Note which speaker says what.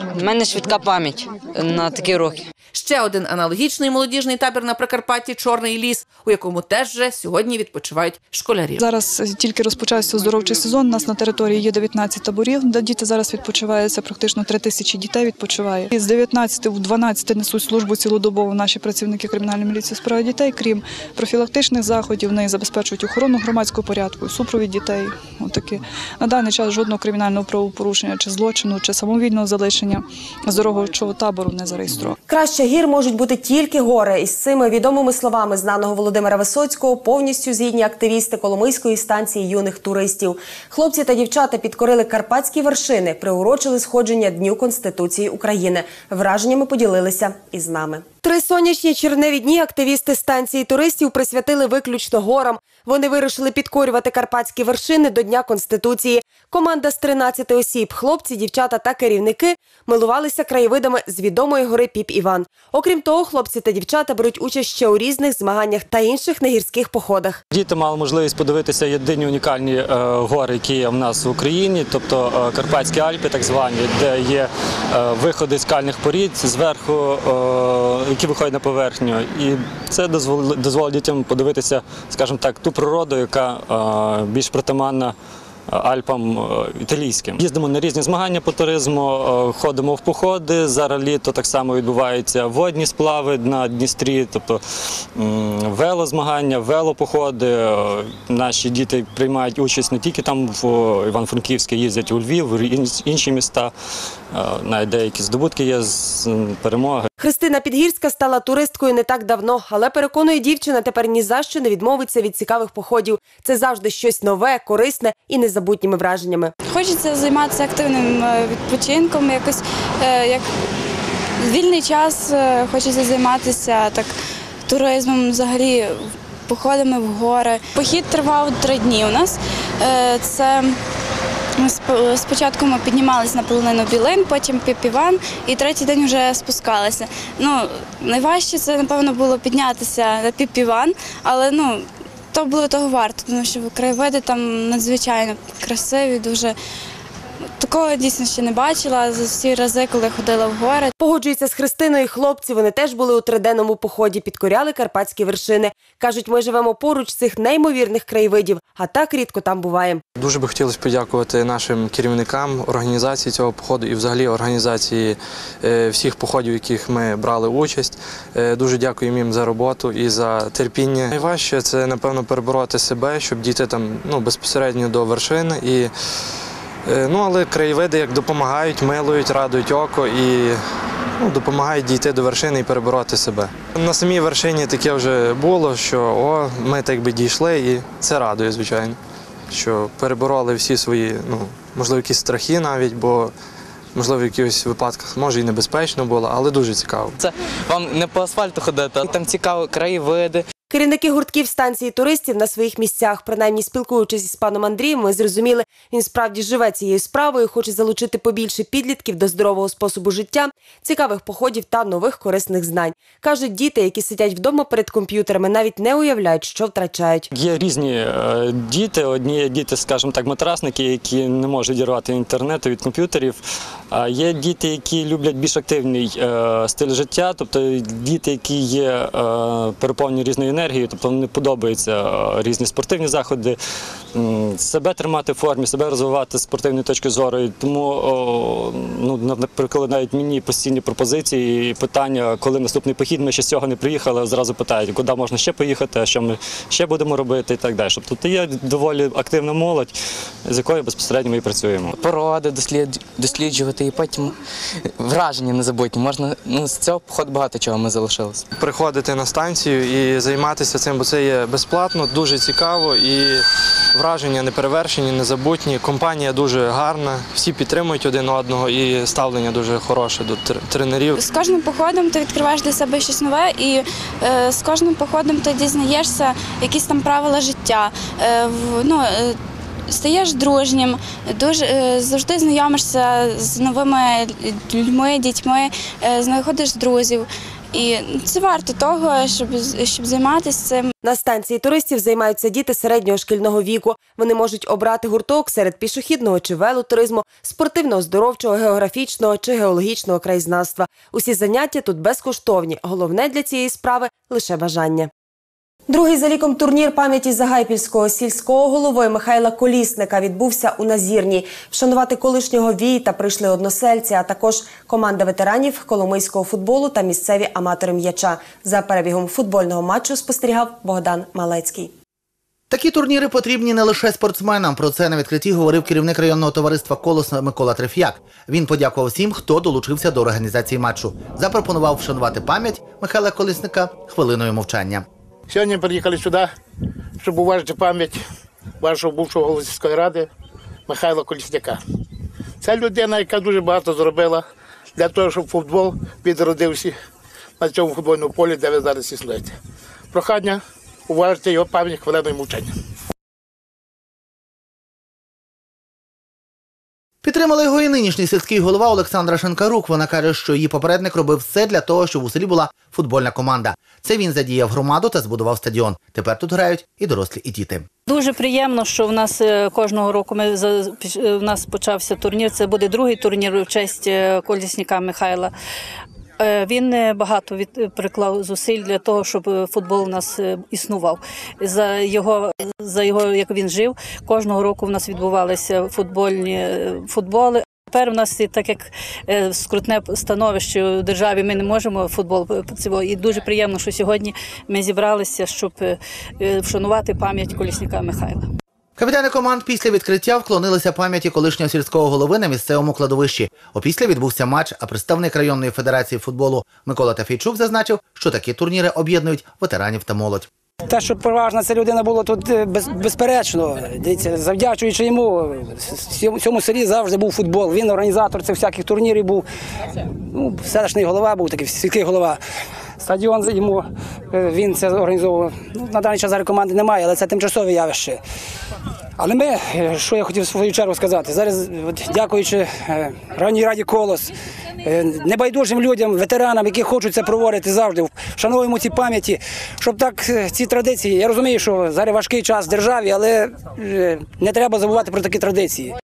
Speaker 1: У мене швидка пам'ять на такі рухи.
Speaker 2: ще один аналогічний молодіжний табір на Прикарпатті Чорний ліс, у якому теж вже сьогодні відпочивають школярі.
Speaker 3: Зараз тільки розпочався оздоровчий сезон. У нас на території є 19 таборів, де діти зараз відпочиваються. Практично 3 тисячі дітей відпочиває. Із 19 в 12 несуть службу цілодобово наші працівники кримінальної міліції з права дітей. Крім профілактичних заходів, вони забезпечують охорону громадського порядку, супровід дітей. Отакі на даний час жодного кримінального правопорушення чи злочину, чи самовільного залишення оздоровчого табору не зареєстровано.
Speaker 4: Краще гір можуть бути тільки гори. Із цими відомими словами знаного Володимира Висоцького повністю згідні активісти Коломийської станції юних туристів. Хлопці та дівчата підкорили карпатські вершини, приурочили сходження Дню Конституції України. Враженнями поділилися із нами. Три сонячні черневі дні активісти станції туристів присвятили виключно горам. Вони вирішили підкорювати карпатські вершини до Дня Конституції. Команда з 13 осіб, хлопці, дівчата та керівники милувалися краєвидами з відомої гори Піп Іван. Окрім того, хлопці та дівчата беруть участь ще у різних змаганнях та інших негірських походах.
Speaker 1: Діти мали можливість подивитися єдині унікальні е, гори, які є в нас в Україні, тобто е, Карпатські Альпи, так звані, де є е, виходи скальних порід зверху, які виходять на поверхню. І це дозволить, дозволить дітям подивитися, скажімо так, ту природу, яка більш притаманна. Альпам е, італійським їздимо на різні змагання по туризму, е, ходимо в походи. Зараз літо так само відбуваються водні сплави на Дністрі, тобто велозмагання, велопоходи. Е, Наші діти приймають участь не тільки там в Івано-Франківське, їздять у Львів, в інші міста. Навіть деякі здобутки є з перемоги.
Speaker 4: Христина Підгірська стала туристкою не так давно, але переконує дівчина, тепер ні за що не відмовиться від цікавих походів. Це завжди щось нове, корисне і незабутніми враженнями.
Speaker 5: Хочеться займатися активним е, відпочинком, якось е, як вільний час е, хочеться займатися так туризмом, взагалі походами в гори. Похід тривав три дні у нас. Це спочатку ми піднімалися на полонину білин, потім піпіван, і третій день вже спускалися. Ну, найважче це, напевно, було піднятися на піпіван, але ну, то було того варто, тому що краєвиди там надзвичайно красиві, дуже. Такого дійсно ще не бачила за всі рази, коли ходила в гори.
Speaker 4: Погоджуються з Христиною хлопці. Вони теж були у триденному поході, підкоряли карпатські вершини. кажуть, ми живемо поруч цих неймовірних краєвидів, а так рідко там буває.
Speaker 6: Дуже би хотілося подякувати нашим керівникам організації цього походу і взагалі організації е, всіх походів, в яких ми брали участь. Е, Дуже дякуємо їм за роботу і за терпіння. Найважче це, напевно, перебороти себе, щоб дійти там ну, безпосередньо до вершин. І, ну, але краєвиди як допомагають, милують, радують око і ну, допомагають дійти до вершини і перебороти себе. На самій вершині таке вже було, що о, ми так би дійшли, і це радує, звичайно що перебороли всі свої, ну, можливо, якісь страхи навіть, бо, можливо, в якихось випадках може і небезпечно було, але дуже цікаво.
Speaker 7: Це вам не по асфальту ходити, а там цікаво краєвиди.
Speaker 4: Керівники гуртків станції туристів на своїх місцях, принаймні спілкуючись із паном Андрієм, ми зрозуміли, він справді живе цією справою, хоче залучити побільше підлітків до здорового способу життя, цікавих походів та нових корисних знань. кажуть, діти, які сидять вдома перед комп'ютерами, навіть не уявляють, що втрачають.
Speaker 1: Є різні е, діти. Одні діти, скажімо так, матрасники, які не можуть дірвати інтернету від комп'ютерів. А є діти, які люблять більш активний е, стиль життя, тобто діти, які є е, переповнені різною енергією, тобто вони подобаються е, різні спортивні заходи, себе тримати в формі, себе розвивати з спортивної точки зору. І Тому, ну, наприклад, навіть мені постійні пропозиції і питання, коли наступний похід, ми ще з цього не приїхали, а зразу питають, куди можна ще поїхати, що ми ще будемо робити і так далі. Тобто є доволі активна молодь, з якою безпосередньо ми і працюємо.
Speaker 7: Породи досліджувати і потім враження не незабутні. Можна ну з цього походу багато чого ми залишилися.
Speaker 6: Приходити на станцію і займатися цим, бо це є безплатно, дуже цікаво і враження неперевершені, незабутні. Компанія дуже гарна, всі підтримують один одного і ставлення дуже хороше до тренерів.
Speaker 5: З кожним походом ти відкриваєш для себе щось нове, і е, з кожним походом ти дізнаєшся якісь там правила життя. Е, в- ну, е, Стаєш дружнім, дуже е, завжди знайомишся з новими людьми, дітьми, е, знаходиш друзів. І це варто того, щоб, щоб займатися цим.
Speaker 4: На станції туристів займаються діти середнього шкільного віку. Вони можуть обрати гурток серед пішохідного чи велотуризму, спортивно-оздоровчого, географічного чи геологічного краєзнавства. Усі заняття тут безкоштовні. Головне для цієї справи лише бажання. Другий за ліком турнір пам'яті Загайпільського сільського голови Михайла Колісника відбувся у Назірній. Вшанувати колишнього війта прийшли односельці, а також команда ветеранів коломийського футболу та місцеві аматори м'яча. За перебігом футбольного матчу спостерігав Богдан Малецький.
Speaker 8: Такі турніри потрібні не лише спортсменам. Про це на відкритті говорив керівник районного товариства Колос Микола Треф'як. Він подякував всім, хто долучився до організації матчу. Запропонував вшанувати пам'ять Михайла Колісника хвилиною мовчання.
Speaker 9: Сьогодні приїхали сюди, щоб уважити пам'ять вашого бувшого голови сільської ради Михайла Колісняка. Це людина, яка дуже багато зробила для того, щоб футбол відродився на цьому футбольному полі, де ви зараз існуєте. Прохання уважити його пам'ять хвилиною мовчання.
Speaker 8: Підтримала його і нинішній сільський голова Олександра Шенкарук. Вона каже, що її попередник робив все для того, щоб у селі була футбольна команда. Це він задіяв громаду та збудував стадіон. Тепер тут грають і дорослі, і діти.
Speaker 10: Дуже приємно, що в нас е, кожного року ми е, в нас почався турнір. Це буде другий турнір в честь колісника Михайла. Е, Він е, багато від е, приклав зусиль для того, щоб футбол у нас існував. За його за його як він жив, кожного року в нас відбувалися футбольні футболи. Тепер у нас так як скрутне становище у державі, ми не можемо футбол. І дуже приємно, що сьогодні ми зібралися, щоб вшанувати пам'ять колісника Михайла.
Speaker 8: Капітани команд після відкриття вклонилися пам'яті колишнього сільського голови на місцевому кладовищі. Опісля відбувся матч, а представник районної федерації футболу Микола Тафійчук зазначив, що такі турніри об'єднують ветеранів та молодь.
Speaker 11: Те, що поважна ця людина була тут е, без, безперечно. Дивіться, завдячуючи йому, в цьому селі завжди був футбол. Він організатор цих всяких турнірів був. Ну, селищний голова був такий сільський голова. Стадіон йому е, він це організовував. Ну, на даний час зараз команди немає, але це тимчасове явище. Але ми, е, що я хотів в свою чергу сказати, зараз, дякуючи е, районній раді Колос, небайдужим людям, ветеранам, які хочуть це проводити завжди, вшановуємо ці пам'яті, щоб так ці традиції. Я розумію, що зараз важкий час в державі, але не треба забувати про такі традиції.